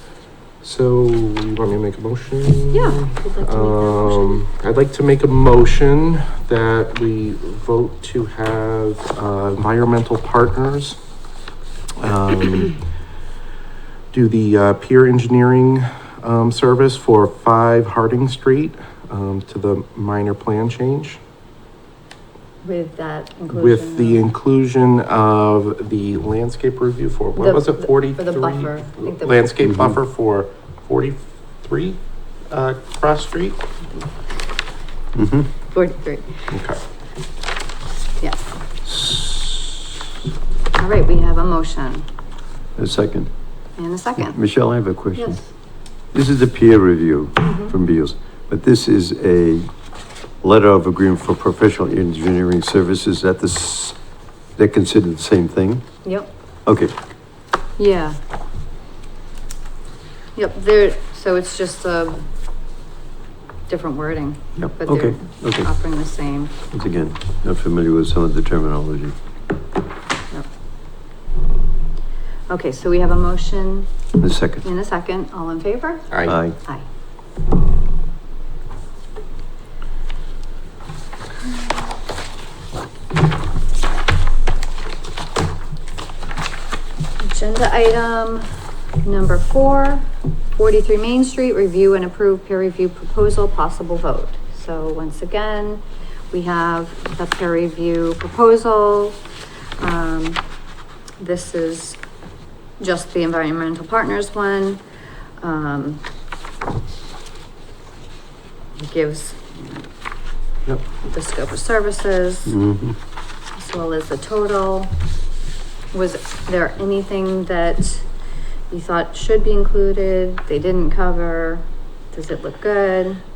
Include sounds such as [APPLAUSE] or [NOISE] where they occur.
so you want me to make a motion? Yeah, I'd like to make that motion. Um, I'd like to make a motion that we vote to have uh, environmental partners um, [COUGHS] do the uh, peer engineering um, service for five Harding Street um, to the minor plan change. With that inclusion. With the of- inclusion of the landscape review for, The- what was the- it, forty-three? for the buffer, I think the- Landscape Mhm. buffer for forty-three, uh, Cross Street? Mhm. Forty-three, Okay. yes. All right, we have a motion A second. and a second. Michelle, I have a question. Yes. This is a peer review Mhm. from Beals, but this is a letter of agreement for professional engineering services at the, s- they're considered the same thing? Yep, Okay, yeah. Yep, there, so it's just a different wording, yep, but okay, they're okay. offering the same. Once again, not familiar with some of the terminology. Okay, so we have a motion A second. In a second, all in favor? I, Aye. Agenda item number four, 43 Main Street, review and approve peer review proposal, possible vote. So once again, we have the peer review proposal. Um, this is just the environmental partners one. Um, it gives Yep. the scope of services Mhm. as well as the total. Was there anything that you thought should be included, they didn't cover? Does it look good?